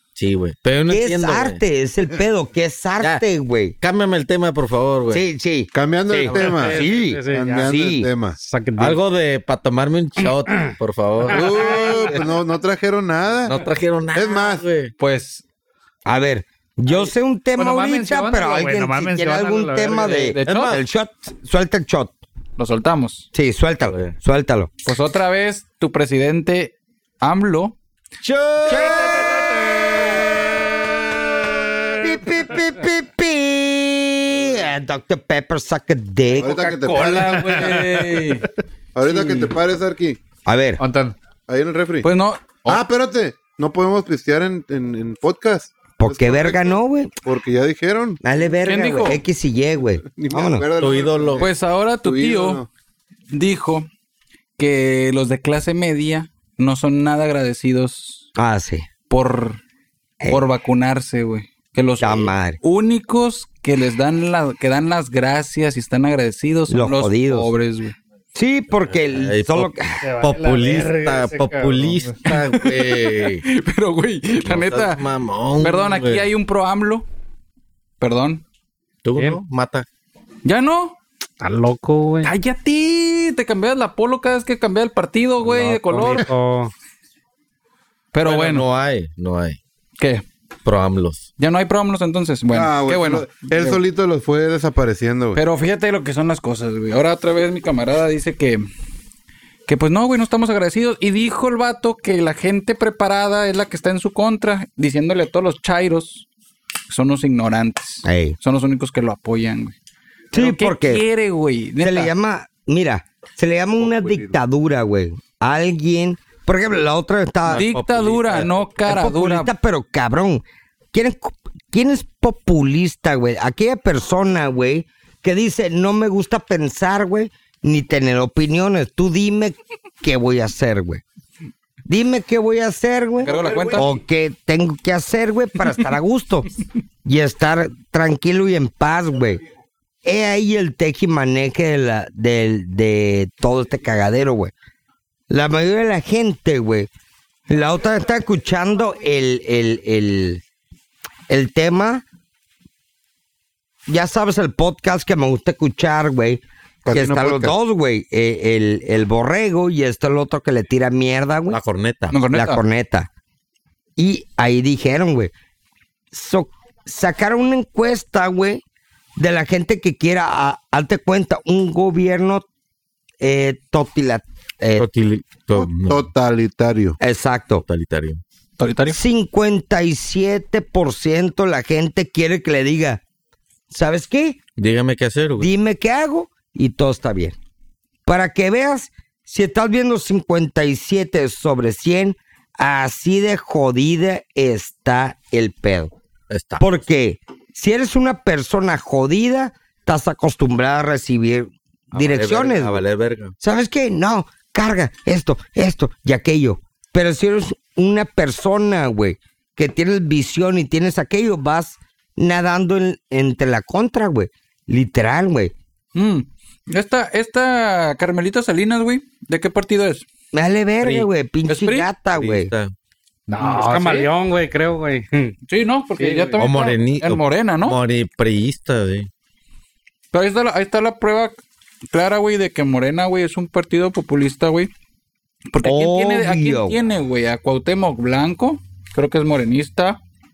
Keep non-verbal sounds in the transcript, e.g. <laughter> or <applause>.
Sí, güey. Pero yo no ¿Qué es entiendo. güey. arte? Es el pedo. <laughs> ¿Qué es arte, güey? Cámbiame el tema, por favor, güey. Sí, sí. Cambiando Sí. el tema. Sí. Sí, sí, ya. Cambiando Sí. el tema. Saquen- Algo de para tomarme un shot, por favor. <laughs> Uh, pues no, no trajeron nada. No trajeron nada. Es más, güey. Pues A ver, yo sé un tema Bueno, va ahorita, mencionándolo, pero güey, alguien nomás si tiene mencionándolo, algún la tema verga. de, De- de shot. del shot, suelta el shot. lo soltamos. Sí, suéltalo, suéltalo. Pues otra vez tu presidente AMLO Pi, pi, pi, pi, pi. Eh, Dr. Pepper suck a dick. Ahorita que te pares, güey. ahorita que te pares, Arqui. A ver, <laughs> Anton, Ahí en el refri. Pues no. Oh. Ah, espérate. No podemos pistear en, en, en podcast. ¿por Es qué correcto, verga no, güey? Porque ya dijeron. Dale verga, dijo? güey. X y Y, güey. <laughs> Ni me Vámonos. acuerdo. Tu ídolo. Pues ahora tu Tu tío ídolo. dijo que los de clase media no son nada agradecidos Ah, sí. por, por vacunarse, güey. Que los Ta Eh. madre. únicos que les dan la, que dan las gracias y están agradecidos son Los los, jodidos. pobres, güey. <laughs> Sí, porque el- eh, Ay, solo... pop- se va de la verga populista, ese populista, güey. Pero, güey, <laughs> No la neta. seas mamón, Perdón, aquí güey. hay un pro AMLO. Perdón. Tú ¿Quién? no, mata. ¿Ya no? Está loco, güey. ¡Cállate! Te cambias la polo cada vez que cambias el partido, güey, de Loco, color. mijo. Pero Bueno, bueno, No hay, no hay. ¿qué? Proamlos. ¿Ya no hay pro AMLOs entonces? Bueno, Ah, qué güey, bueno. Él solito los fue desapareciendo, güey. Pero fíjate lo que son las cosas, güey. Ahora otra vez mi camarada dice que... Que pues no, güey, no estamos agradecidos. Y dijo el vato que la gente preparada es la que está en su contra, diciéndole a todos los chairos que son los ignorantes. Ey. Son los únicos que lo apoyan, güey. Sí, ¿Pero qué porque quiere, güey? se Neta. le llama... Mira, se le llama una dictadura, güey. Alguien... Por ejemplo, la otra está... Dictadura, no Es cara dura. populista, pero cabrón. ¿Quién es, quién es populista, güey? Aquella persona, güey, que dice, no me gusta pensar, güey, ni tener opiniones. Tú dime qué voy a hacer, güey. Dime qué voy a hacer, güey. Cargo la cuenta. O qué tengo que hacer, güey, para estar a gusto. y estar tranquilo y en paz, güey. He ahí el tejimaneje de, la, del- de todo este cagadero, güey. La mayoría de la gente, güey. La otra está escuchando el, el, el, el tema. Ya sabes el podcast que me gusta escuchar, güey. Que Casino están los Podcast. dos, güey. Eh, El, el borrego y está el otro que le tira mierda, güey. La corneta. No, corneta. La corneta. Y ahí dijeron, güey. so- sacaron una encuesta, güey, de la gente que quiera, a- hazte cuenta, un gobierno eh, totila- eh, Totili- to- no, Totalitario. exacto. totalitario. Autoritario. 57% la gente quiere que le diga, ¿sabes qué? Dígame qué hacer, güey. Dime qué hago y todo está bien. Para que veas, si estás viendo 57 sobre 100, así de jodida está el pedo. Está. Porque si eres una persona jodida, estás acostumbrada a recibir A valer direcciones. verga, A valer verga. ¿Sabes qué? No, carga esto, esto y aquello. Pero si eres una persona, güey, que tienes visión y tienes aquello, vas nadando en- entre la contra, güey. Literal, güey. Mm. Esta, esta Carmelita Salinas, güey, ¿de qué partido es? Me vale verga, güey. Pinche PRI? gata, Ahí güey. está. No, es camaleón, güey, creo, güey. <laughs> Sí, no, porque ya O también. está morenito. En Morena, ¿no? Moripriista, güey. Pero ahí está, la, ahí está la prueba clara, güey, de que Morena, güey, es un partido populista, güey. Porque ¿quién tiene, ¿a Obvio. quién tiene, güey? A Cuauhtémoc Blanco, creo que es morenista.